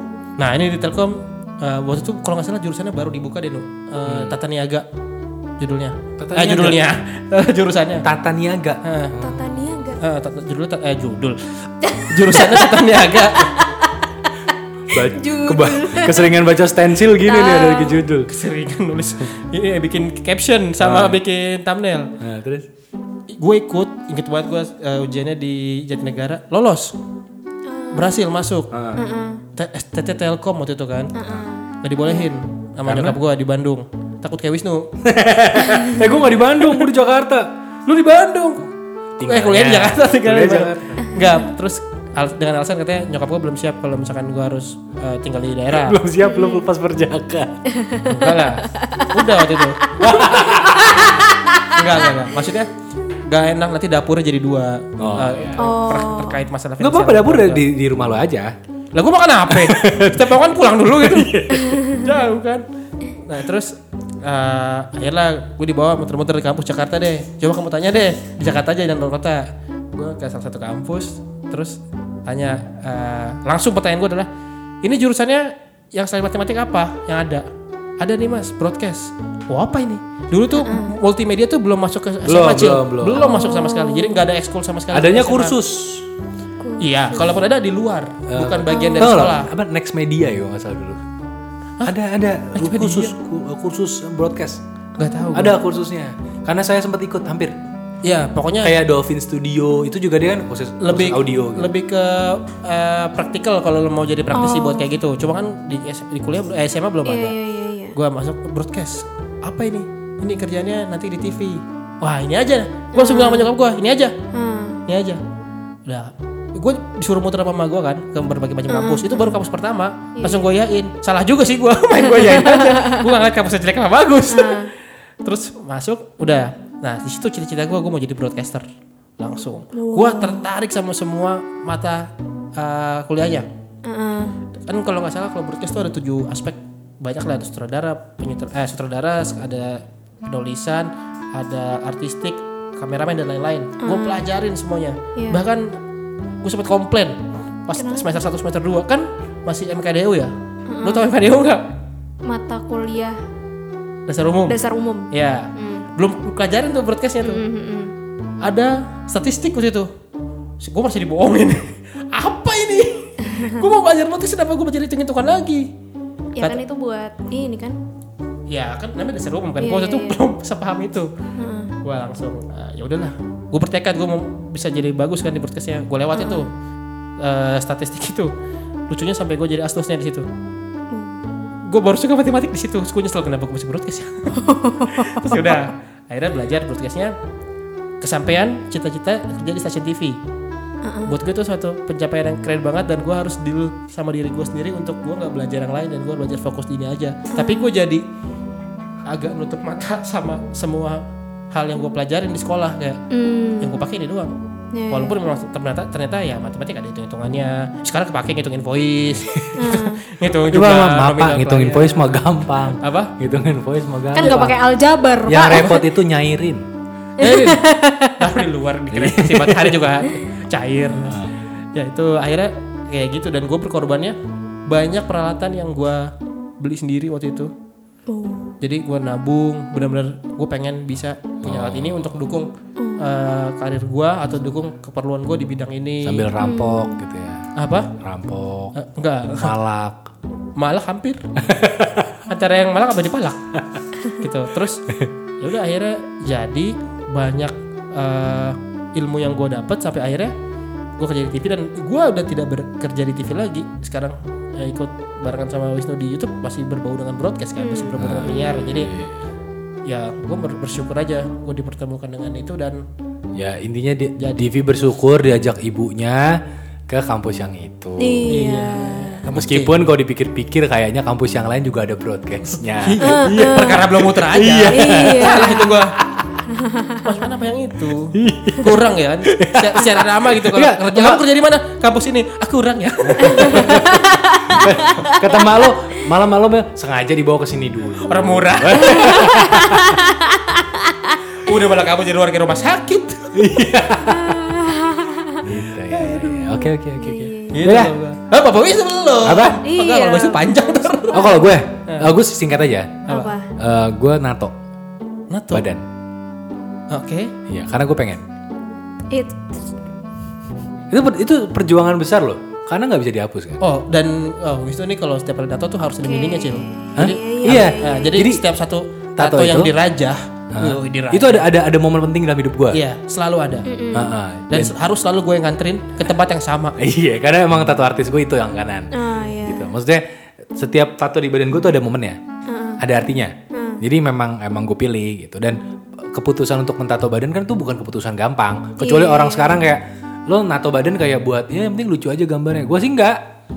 Nah ini di Telkom eh, waktu itu kalau nggak salah jurusannya baru dibuka deh, Nu. Eh, Tata Niaga judulnya. Iya. Tata eh, Niaga. judulnya, jurusannya. Tata Niaga. Eh, Tata Niaga. eh, tata- judul ta- eh judul jurusannya Tata Niaga. Ba- Judul. keba- keseringan baca stensil gini nih ada lagi judul. Keseringan nulis ini eh, bikin caption Ah. sama bikin thumbnail. Nah, terus gue ikut inget banget gue eh, ujiannya di Jatinegara lolos berhasil masuk Ah. eh, T- STT Telkom waktu itu kan nggak dibolehin sama nyokap gue di Bandung takut kayak Wisnu eh gue gak di Bandung, gue di Jakarta. lu di Bandung eh Tinggalnya. kuliah di Jakarta tinggal Kuliah di di Jakarta nggak terus al- dengan alasan katanya nyokap gue belum siap kalau misalkan gue harus eh, tinggal di daerah Belum siap, belum lepas berjaka. Enggak lah. Udah waktu itu. enggak, enggak, enggak. Maksudnya enggak enak nanti dapurnya jadi dua. Oh, Eh, iya. per- terkait masalah Gak apa-apa dapur di, di rumah lo aja. Lah gua makan apa? Setiap makan pulang dulu gitu. Iya. Jauh kan. Nah, terus eh, akhirnya gue dibawa muter-muter di kampus Jakarta deh. Coba kamu tanya deh, di Jakarta aja dan luar kota. Gue ke salah satu kampus, terus tanya eh, langsung pertanyaan gue adalah, ini jurusannya yang selain matematik apa yang ada? Ada nih mas, broadcast. Wah apa ini? Dulu tuh multimedia tuh belum masuk ke Belum, SMA Cil. belum, belum. masuk sama sekali. Jadi nggak ada ekskul sama sekali. Adanya SMA. kursus. Eh. Iya, kalaupun ada di luar, bukan bagian dari Tahu nggak, sekolah. apa next media ya nggak salah dulu. Ada ada kursus ku- eh, kursus broadcast. Gak tahu. Ada kursusnya. Karena saya sempat ikut hampir. Ya, pokoknya Kayak Dolphin Studio itu juga dia kan kursus, kursus lebih audio. gitu. lebih ke eh, praktikal kalau lo mau jadi praktisi buat kayak gitu. Cuma kan di, S- di kuliah eh, SMA belum ada. Oh. Iya, iya, iya. Gua masuk broadcast. Apa ini? Ini kerjanya nanti di TV. Wah, ini aja. Gua langsung bilang sama nyokap gua, ini aja. Ini aja. Udah gue disuruh muter sama mama gue kan ke berbagai macam kampus itu baru kampus pertama langsung gue yain salah juga sih gue main gue yain aja gue ngeliat kampusnya jelek apa bagus terus masuk udah nah di situ cita-cita gue gue mau jadi broadcaster langsung gue tertarik sama semua mata eh, kuliahnya Heeh. kan kalau nggak salah kalau broadcast itu ada tujuh aspek banyak lah ada sutradara penyutra- eh, sutradara ada penulisan ada artistik kameramen dan lain-lain gue pelajarin semuanya Iya. bahkan gue sempat komplain pas semester 1 semester 2 kan masih MKDU ya lo tau MKDU nggak Mata kuliah dasar umum dasar umum. ya belum pelajarin tuh broadcastnya tuh ada statistik waktu itu gue masih dibohongin apa ini gue mau belajar broadcast kenapa gue jadi hitung-hitungan lagi Ya kan itu buat ini kan. ya kan namanya dasar umum kan Iya, gue waktu iya, itu iya. Hmm. belum sepaham itu gue langsung "Ah, ya udahlah gue bertekad gue mau bisa jadi bagus kan di broadcastnya gue lewat Hmm. itu eh, statistik itu lucunya sampai gue jadi asdosnya di situ Hmm. gue baru suka matematik di situ Terus gue nyesel kenapa gue masih broadcast ya terus ya udah akhirnya belajar broadcastnya kesampaian cita-cita kerja di stasiun TV buat gue itu suatu pencapaian yang keren banget dan gue harus deal sama diri gue sendiri untuk gue nggak belajar yang lain dan gue belajar fokus di ini aja tapi gue jadi agak nutup mata sama semua hal yang gue pelajarin di sekolah kayak Hmm. yang gue pakai ini doang Ya, ya. Walaupun memang ternyata ternyata ya matematik ada hitung-hitungannya. Sekarang kepake ngitungin voice. Coba ngitung juga mah bapak nominal ngitungin klien. voice mah gampang. ya? Apa? Ngitungin Gitu voice mah gampang. Kan nggak pakai aljabar, Yang Pak. repot itu nyairin. Eh, taruh di luar di kereta sih matahari juga cair. Ya itu akhirnya kayak gitu dan gue berkorbannya banyak peralatan yang gue beli sendiri waktu itu. Oh. Jadi gue nabung benar-benar gue pengen bisa punya alat ini untuk dukung eh, karir gue atau dukung keperluan gue di bidang ini. Sambil rampok gitu ya. apa? Rampok, Eh, enggak. malak. malah hampir antara yang malah apa dipalak gitu terus ya udah akhirnya jadi banyak eh, ilmu yang gue dapat sampai akhirnya gue kerja di TV dan gue udah tidak bekerja di TV lagi sekarang eh, ikut barengan sama Wisnu di YouTube masih berbau dengan broadcast kan masih berbau dengan penyiar jadi ya gue bersyukur aja gue dipertemukan dengan itu dan Ya intinya di, Divi bersyukur diajak ibunya ke kampus yang itu. Iya. Meskipun kalau dipikir-pikir kayaknya kampus yang lain juga ada broadcastnya. iya perkara belum muter aja Iya. salah itu gue Mas mana apa yang itu? Kurang ya kan? Se- Secara nama gitu kalau Iya. Enggak, kerja kamu kerja di mana? Kampus ini. Ah kurang ya. Kata Malo, malam-malam ya, sengaja dibawa ke sini dulu. Orang murah. Udah malah kamu jadi warga rumah sakit. Gitu ya. Oke oke oke oke. Gitu Yaudah. loh gua. Ah, Bapak Wis belum. Iya. Apa? Enggak, Iya. kalau Bapak Wis panjang terus. Oh kalau gue, eh, gue singkat aja. Apa? Eh, gue NATO Nato. Oke. badan. Iya, karena gue pengen. It. Itu per- itu perjuangan besar loh, karena nggak bisa dihapus kan. Oh, dan oh, Wisnu ini kalau setiap ada tato tuh harus ada meaningnya, Cil. Hah? Jadi, Iya. nah, jadi, Jadi, setiap satu tato tato, yang itu- dirajah, Wih, Iya. dirajah. Itu ada ada ada momen penting dalam hidup Ah, gue. Iya, selalu ada. Mm. Dan se- harus selalu gue yang nganterin ke tempat yang sama. Iya, karena emang tato artis gue itu yang kanan. Ah ya. Gitu. Maksudnya setiap tato di badan gue tuh ada momennya, ada artinya. Jadi memang emang gue pilih gitu. Dan keputusan untuk mentato badan kan itu bukan keputusan gampang. Kecuali orang sekarang kayak lo nato badan kayak buat ya yang penting lucu aja gambarnya. Gue sih enggak.